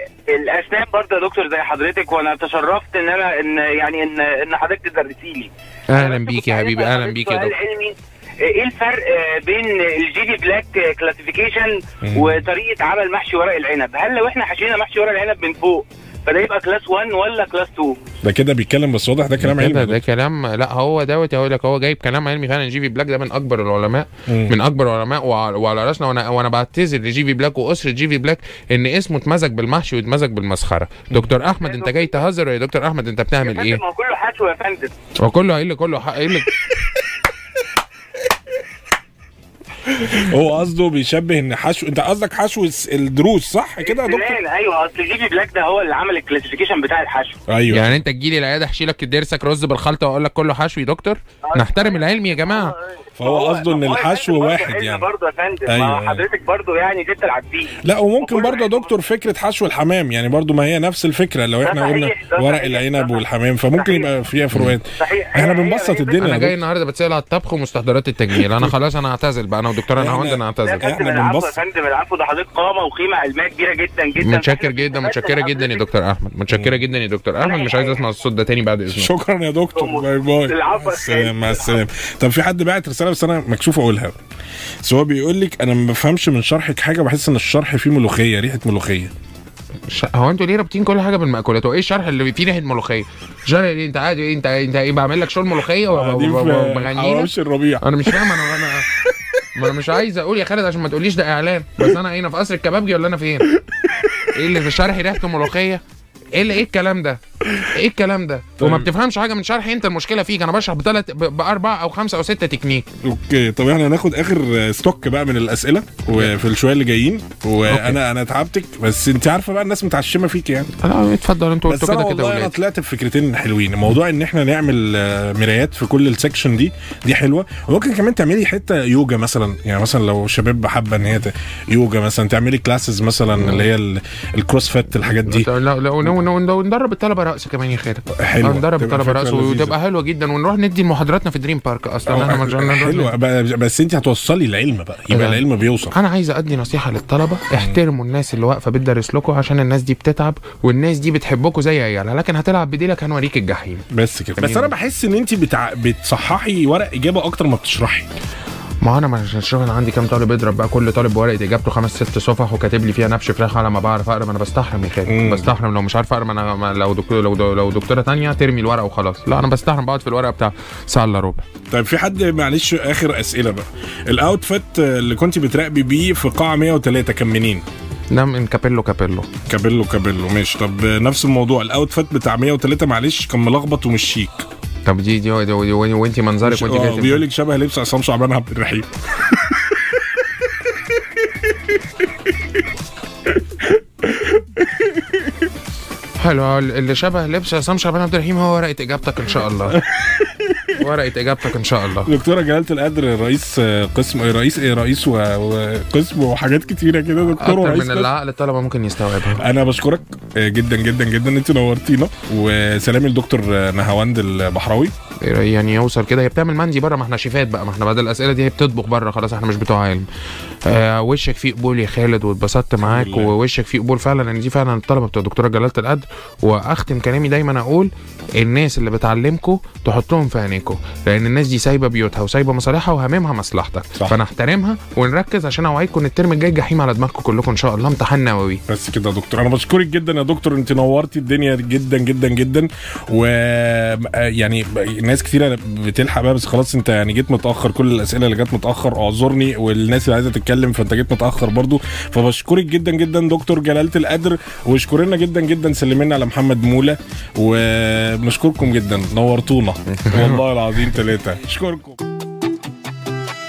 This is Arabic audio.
الاسنان برضه يا دكتور زي حضرتك وانا تشرفت ان انا ان يعني ان ان حضرتك تدرسي لي اهلا بيك يا حبيبي يعني اهلا بيك يا دكتور علمي ايه الفرق آه، بين الجي دي بلاك كلاسيفيكيشن وطريقه عمل محشي ورق العنب هل لو احنا حشينا محشي ورق العنب من فوق فده يبقى كلاس 1 ولا كلاس 2 ده كده بيتكلم بس واضح ده كلام كده علمي ده كلام لا هو دوت هقول لك هو جايب كلام علمي فعلا جي في بلاك ده من اكبر العلماء مم. من اكبر العلماء وع- وعلى راسنا وانا وانا بعتذر لجي في بلاك واسره جي في بلاك ان اسمه اتمزج بالمحشي واتمزج بالمسخره دكتور احمد انت جاي تهزر يا دكتور احمد انت بتعمل ايه ما هو كله حشو يا فندم هو كله قايل لي كله حق قايل لي هو قصده بيشبه ان حشو انت قصدك حشو الس- الدروس صح كده يا دكتور السنان، ايوه اصل الجي دي بلاك ده هو اللي عمل الكلاسيفيكيشن بتاع الحشو ايوه يعني انت تجي لي العياده احشي لك درسك رز بالخلطه واقول لك كله حشو يا دكتور نحترم العلم يا جماعه فهو قصده ان هو يا فندم الحشو برضه واحد علم يعني. برضه يا فندم أيوة، ما أيوة. حضرتك برضه يعني جبت العبدين لا وممكن وكل برضه يا واحد- دكتور فكره حشو الحمام يعني برضه ما هي نفس الفكره لو احنا قلنا صحيح، ده ورق صحيح، العنب ده والحمام فممكن صحيح. يبقى فيها فروقات صحيح. احنا هي- هي- بنبسط هي- الدنيا يا انا جاي دكتور. النهارده بتسال على الطبخ ومستحضرات التجميل انا خلاص انا اعتزل بقى انا ودكتور انا احنا- هوند انا لا يا اعتزل احنا فندم العفو يا بنبسط. فندم العفو ده حضرتك قامه وقيمه علميه كبيره جدا جدا متشكر جدا متشكره جدا يا دكتور احمد متشكره جدا يا دكتور احمد مش عايز اسمع الصوت ده تاني بعد اذنك شكرا يا دكتور باي باي العفو يا السلامة، خالد. مع السلامه طب في حد بعت رساله بس انا مكشوف اقولها بس هو بيقول لك انا ما بفهمش من شرحك حاجه بحس ان الشرح فيه ملوخيه ريحه ملوخيه ش- هو انتوا ليه رابطين كل حاجه بالمأكولات هو ايه الشرح اللي فيه ريحه ملوخيه شرح ايه انت عادي ايه انت انت ايه بعمل لك شغل ملوخيه قاعدين في وبغنينا حواوشي الربيع انا مش فاهم انا انا ما انا مش عايز اقول يا خالد عشان ما تقوليش ده اعلان بس انا هنا في قصر الكبابجي ولا انا فين ايه اللي في شرحي ريحته ملوخيه ايه اللي ايه الكلام ده ايه الكلام ده وما طيب. بتفهمش حاجه من شرحي انت المشكله فيك انا بشرح بثلاث باربع او خمسه او سته تكنيك اوكي طب احنا هناخد اخر ستوك بقى من الاسئله وفي الشويه اللي جايين وانا انا تعبتك بس انت عارفه بقى الناس متعشمه فيك يعني لا اتفضل انتوا بس قلتوا انا كده كده والله انا ولاد طلعت بفكرتين حلوين موضوع ان احنا نعمل آه، مرايات في كل السكشن دي دي حلوه وممكن كمان تعملي حته يوجا مثلا يعني مثلا لو شباب حابه ان هي ت- يوجا مثلا تعملي كلاسز مثلا اللي هي ال- الكروس فات الحاجات دي لا لا ون- ون- ون- وندرب الطلبه رقص كمان يا خالد حلوة. ندرب تبقى الطلبه فكرة رقص لذيذة. وتبقى حلوه جدا ونروح ندي محاضراتنا في دريم بارك اصلا احنا مش هنروح حلوه ب- بس انت هتوصلي العلم بقى يبقى تمام. العلم بيوصل انا عايز ادي نصيحه للطلبه احترموا الناس اللي واقفه بتدرس لكم عشان الناس دي بتتعب والناس دي بتحبكم زي عيالها لكن هتلعب بديلك هنوريك الجحيم بس كده بس تمام. انا بحس ان انت بتع... بتصححي ورق اجابه اكتر ما بتشرحي ما انا مش هشوف انا عندي كام طالب يضرب بقى كل طالب بورقه اجابته خمس ست صفح وكاتب لي فيها نبش فراخ على ما بعرف اقرا ما انا بستحرم يا مم. خالد بستحرم لو مش عارف اقرا ما انا ما- لو دكتور لو, لو دكتوره تانية ترمي الورقه وخلاص لا انا بستحرم بقعد في الورقه بتاع ساعه الا ربع طيب في حد معلش اخر اسئله بقى الاوتفيت اللي كنت بتراقبي بيه في قاعه 103 كان منين ده من نعم، كابيلو كابيلو كابيلو كابيلو ماشي طب نفس الموضوع الاوتفيت بتاع 103 معلش كان ملخبط ومش شيك طب دي دي, دي, دي وانت منظرك وانت جاي آه، تمشي. بيقول لك شبه لبس عصام شعبان عبد الرحيم حلو اللي شبه لبس عصام شعبان عبد الرحيم هو ورقه اجابتك ان شاء الله ورقه اجابتك ان شاء الله دكتوره جلاله القدر رئيس آه، قسم آه، رئيس ايه رئيس و- وقسم وحاجات كتيره كده دكتور اكتر ورئيس من قسم. اللي عقل الطلبه ممكن يستوعبها انا بشكرك آه، جدا جدا جدا انت نورتينا وسلامي لدكتور آه، نهاوند البحراوي يعني يوصل كده هي بتعمل مندي بره ما احنا شيفات بقى ما احنا بعد الاسئله دي هي بتطبخ بره خلاص احنا مش بتوع علم آه وشك فيه قبول يا خالد واتبسطت معاك لله. ووشك فيه قبول فعلا ان دي فعلا الطلبه بتوع دكتوره جلاله القدر واختم كلامي دايما اقول الناس اللي بتعلمكم تحطهم في عينيكم لان الناس دي سايبه بيوتها وسايبه مصالحها وهاممها مصلحتك صح. فنحترمها ونركز عشان اوعدكم ان الترم الجاي جحيم على دماغكم كلكم ان شاء الله امتحان نووي بس كده يا دكتور انا بشكرك جدا يا دكتور انت نورتي الدنيا جدا جدا جدا و آه، يعني ب- ناس كتيره بتلحق بقى بس خلاص انت يعني جيت متاخر كل الاسئله اللي جت متاخر اعذرني والناس اللي عايزه تتكلم فانت جيت متاخر برضو فبشكرك جدا جدا دكتور جلاله القدر واشكرنا جدا جدا سلمنا على محمد موله وبنشكركم جدا نورتونا والله العظيم ثلاثه اشكركم